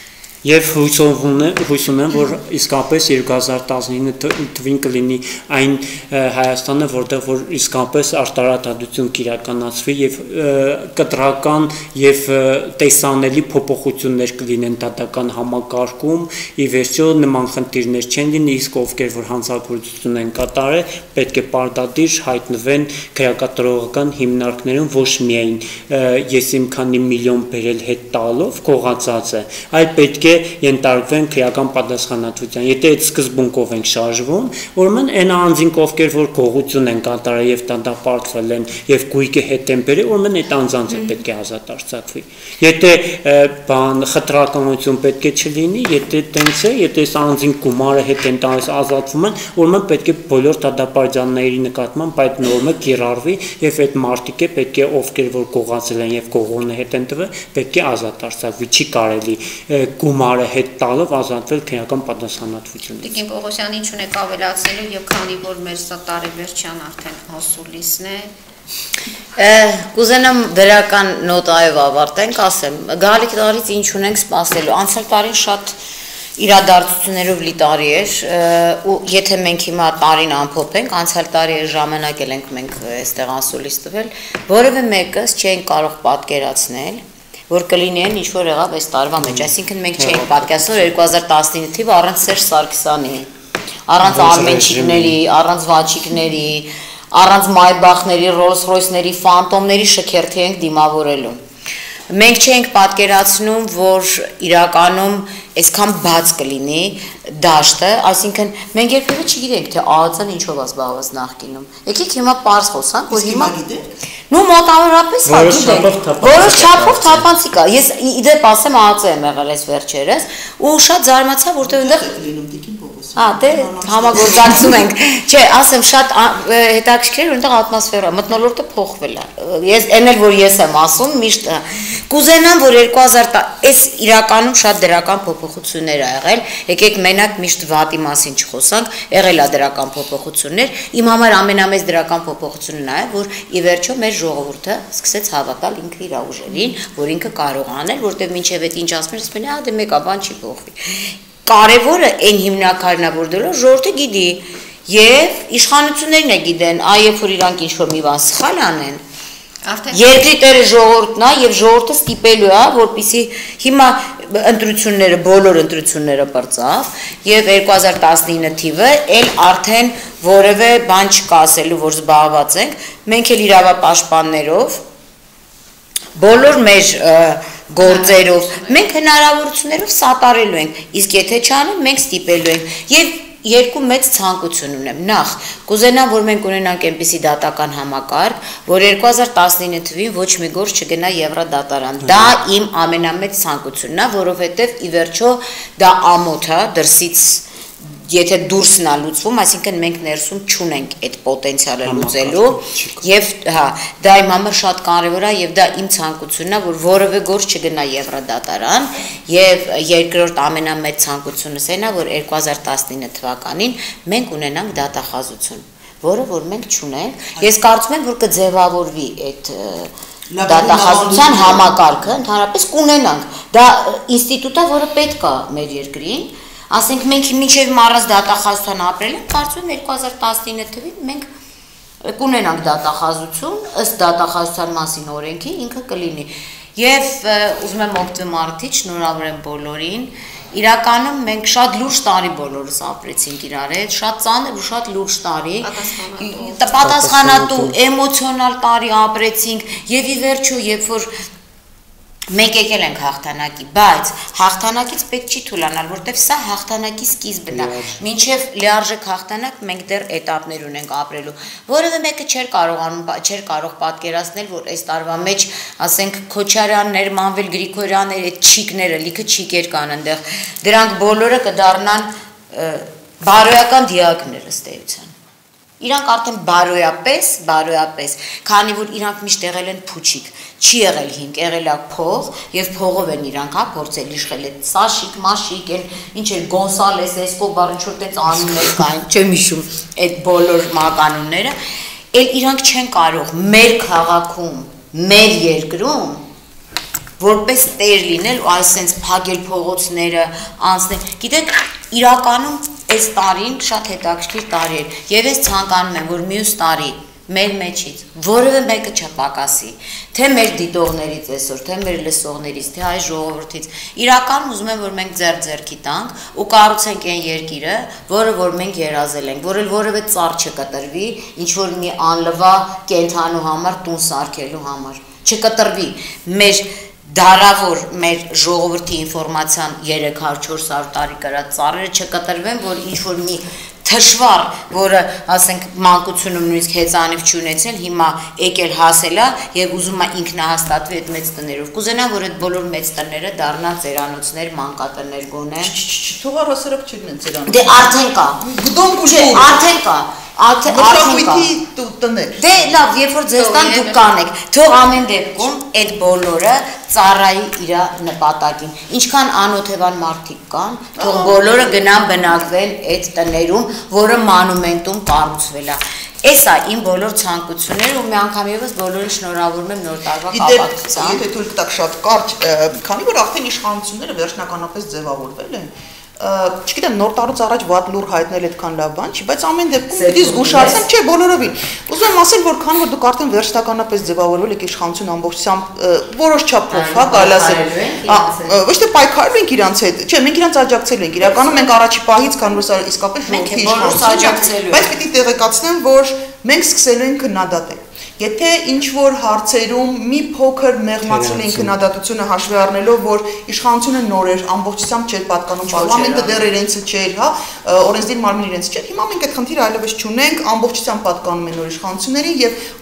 Եվ հույս ունեմ, որ իսկապես 2019 թվին կլինի այն Հայաստանը, որտեղ որ իսկապես արտարադատություն կիրականացվի եւ կտրական եւ տեսանելի փոփոխություններ կլինեն դատական համակարգում, ի վերջո նման խնդիրներ չեն լինի, իսկ ովքեր որ հանցագործություն են կատարել, պետք է պարտադիր հայտնվեն քրեակատարողական հիմնարկներում ոչ միայն ես իմ քանի միլիոն բերել հետ տալով կողացած է, այլ պետք է ենթարկվեն քրեական պատասխանատվության։ Եթե այդ սկզբունքով ենք շարժվում, ուրեմն այն անձինք, ովքեր որ գողություն են կատարել եւ տանդապարտվել են եւ գույքը հետ են բերել, ուրեմն այդ անձանցը պետք է ազատ արձակվի։ Եթե բան խտրականություն պետք է չլինի, եթե տենց է, եթե այս անձին գումարը հետ են տալիս ազատվում են, ուրեմն պետք է բոլոր տադապարտյանների նկատմամբ այդ նորմը կիրառվի եւ այդ մարտիկը պետք է ովքեր որ գողացել են եւ գողորնը հետ են տվել, պետք է ազատ արձակվի։ Չի կարելի գումար գումարը հետ տալով ազատվել քնական պատասխանատվությունից։ Տիկին Պողոսյանի ինչ ունեք ավելացնելու եւ քանի որ մեր սա տարեվերջյան արդեն ասուլիսն է, Կուզենամ դրական նոտայով ավարտենք, ասեմ, գալիք տարից ինչ ունենք սպասելու։ Անցյալ տարին շատ իրադարձություններով լի տարի էր ու եթե մենք հիմա տարին ամփոփենք, անցյալ տարի ժամանակ ենք մենք այստեղ ասուլիս տվել, որևէ մեկս չենք կարող պատկերացնել, որ կլինեն ինչ որ եղավ այս տարվա մեջ, այսինքն մենք չէինք պատկերացնում 2019 թիվը առանց Սերժ Սարգսյանի, առանց Արմենչիկների, առանց Վաչիկների, առանց Մայբախների, Rolls-Royce-ների, Phantom-ների շքերթի ենք դիմավորելու։ Մենք չենք պատկերացնում, որ իրականում այսքան բաց կլինի դաշտը, այսինքն մենք երբևէ չգիտենք, թե ԱԱՑ-ն ինչով է զբաղված նախկինում։ Եկեք հիմա པարզ խոսանք, որ հիմա գիտենք Նու մոտավորապես հա գիտենք։ Որոշ չափով թափանցիկ է։ Ես իդեպ ասեմ ԱԱՑ եմ եղել այս վերջերս ու շատ զարմացա, որտեղ այնտեղ լինում դիքին Ա, դե համագործակցում ենք։ Չէ, ասեմ շատ հետաքրքիր է, այնտեղ ատմոսֆերա, մտնոլորտը փոխվել է։ Ես այն էլ որ ես եմ ասում, միշտ կուզենամ, որ 2000 այս իրականում շատ դրական փոփոխություններ ա եղել։ Եկեք մենակ միշտ վատի մասին չխոսանք, եղել է դրական փոփոխություններ։ Իմ համար ամենամեծ դրական փոփոխությունը նա է, որ ի վերջո մեր ժողովուրդը սկսեց հավատալ ինքը իր ուժերին, որ ինքը կարող անել, որտեղ մինչև այդ ինչ ասում են, ասում են, «Ա դե մեկա բան չի փոխվի» կարևորը այն հիմնակարն է որ դրո ժողովուրդը գիտի եւ իշխանություններն է գիտեն այև որ իրանք ինչ որ մի բան սխալ անեն երկրի տերը ժողովուրդն է եւ ժողովուրդը ստիպելու է որպիսի հիմա ընտրությունները բոլոր ընտրությունները բրծավ եւ 2019 թիվը էլ արդեն որևէ բան չկա ասելու որ զբաղված ենք մենք էլ իրավապաշտպաններով բոլոր մեր գործերով, մենք հնարավորություններով սատարելու ենք, իսկ եթե չանեն, մենք ստիպելու ենք։ Եվ երկու մեծ ցանկություն ունեմ։ Նախ, կուզենամ, որ մենք ունենանք այնպիսի դատական համակարգ, որ 2019 թվին ոչ մի գործ չգնա Եվրոդատարան։ Դա իմ ամենամեծ ցանկությունն է, որովհետև ի վերջո դա ամոթ է դրսից եթե դուրսն է լուծվում, այսինքն մենք ներսում չունենք այդ պոտենցիալը լուծելու եւ հա դա իմ համար շատ կարեւոր է եւ դա իմ ցանկությունն է որ որևէ գործ չգնա Եվրոդատարան եւ երկրորդ ամենամեծ ցանկությունս այն է որ 2019 թվականին մենք ունենանք դատախազություն որը որ մենք չունենք ես կարծում եմ որ կձևավորվի այդ դատախազության համակարգը ընդհանրապես կունենանք դա ինստիտուտ է որը պետք է մեր երկրին ասենք մենք մինչև մարզ դատախազության ապրել ենք, կարծում եմ 2019 թվին մենք կունենանք դատախազություն, ըստ դատախազության մասին օրենքի ինքը կլինի։ Եվ ուզում եմ օգտվեմ արդից, շնորհավոր եմ բոլորին։ Իրականում մենք շատ լուրջ տարի բոլորս ապրեցինք իրար հետ, շատ ծանր ու շատ լուրջ տարի։ Պատասխանատու, էմոցիոնալ տարի ապրեցինք եւ ի վերջո, երբ որ Մենք եկել ենք հաղթանակի, բայց հաղթանակից պետք չի թուլանալ, որտեվ սա հաղթանակի սկիզբն է։ Մինչև լիարժեք հաղթանակ մենք դեռ этаպներ ունենք ապրելու։ Որևէ մեկը չէր կարողանում, չէր կարող պատկերացնել, որ այս տարվա մեջ, ասենք, Քոչարյաններ, Մանվել Գրիգորյաններ, այդ չիկները լիքը չիկեր կան այնտեղ։ Դրանք բոլորը կդառնան բարոյական դիակներ ըստ էության։ Իրանք արդեն բարոյապես, բարոյապես, քանի որ իրանք միշտ եղել են փուչիկ չի եղել հիմք, եղել է փող եւ փողով են իրանք հա փորձել իշխել այդ Սաշիկ, Մաշիկ, են ինչ էր Գոնսալես, Էսկոբար, ինչ որ տենց անուններ կային, չեմ հիշում այդ բոլոր մականունները, ել իրանք չեն կարող մեր քաղաքում, մեր երկրում որպես տեր լինել ու այսպես փագել փողոցները անցնել։ Գիտեք, իրականում այս տարին շատ հետաքրքիր տարի էր եւ ես ցանկանում եմ որ մյուս տարի մեր մեջից որևէ մեկը չպակասի թե մեր դիտողներից այսօր թե մեր լսողներից թե այ ժողովրդից իրական ուզում եմ որ մենք ձեր ձերքի տանք ու կառուցենք այն երկիրը որը որ մենք երազել ենք որը որևէ ծառ չկտրվի ինչ որ մի անլվա կենթանու համար տուն սարքելու համար չկտրվի մեր դարավոր մեր ժողովրդի ինֆորմացիան 300-400 տարի կրած ծառերը չկտրվեն, որ ինչ որ մի թշվառ, որը, ասենք, մանկությունում նույնիսկ հեծանիվ չունեցել, հիմա եկել հասելա եւ ուզում է ինքնահաստատվի այդ մեծ տներով։ Կուզենամ, որ այդ բոլոր մեծ տները դառնան ծերանոցներ, մանկատներ գոնե։ Թող առհասարակ չլինեն ծերանոց։ Դե արդեն կա։ Գդոն Չէ, արդեն կա։ Մշակույթի տներ։ Դե լավ, երբ որ ձեզ տան դուք կանեք, թող ամեն դեպքում այդ բոլորը ծառայի իր նպատակին։ Ինչքան անօթևան մարդիկ կան, թող բոլորը գնան բնակվեն այդ տներում, որը մանումենտում կառուցվել է։ Էսա իմ բոլոր ցանկությունները ու մի անգամ եւս բոլորին շնորհավորում եմ նոր տարվա կապակցությամբ։ Եթե թույլ տաք շատ կարճ, քանի որ արդեն իշխանությունները վերջնականապես ձևավորվել են, չգիտեմ նոր տարուց առաջ վատ լուր հայտնել այդքան լավ բան չի, բայց ամեն դեպքում պիտի զգուշացնեմ, չէ, բոլորովին։ Ուզում եմ ասել, որ քան որ դուք արդեն վերջնականապես ձևավորվել եք իշխանություն ամբողջությամբ որոշ չափով, հա, կարելի ասել։ Ոչ թե պայքարում ենք իրանց հետ, չէ, մենք իրանց աջակցել ենք։ Իրականում մենք առաջի պահից, քան որ իսկապես ժողովրդի իշխանություն, բայց պիտի տեղեկացնեմ, որ մենք սկսելու ենք քննադատել Եթե ինչ որ հարցերում մի փոքր մեղմացել են քննադատությունը հաշվի առնելով, որ իշխանությունը նոր էր, ամբողջությամբ չէր պատկանում, parlamento դեռ իրենցը չէր, հա, օրենսդիր մարմին իրենցը չէր։ Հիմա մենք այդ խնդիրը այլևս չունենք, ամբողջությամբ պատկանում են նոր իշխանություններին եւ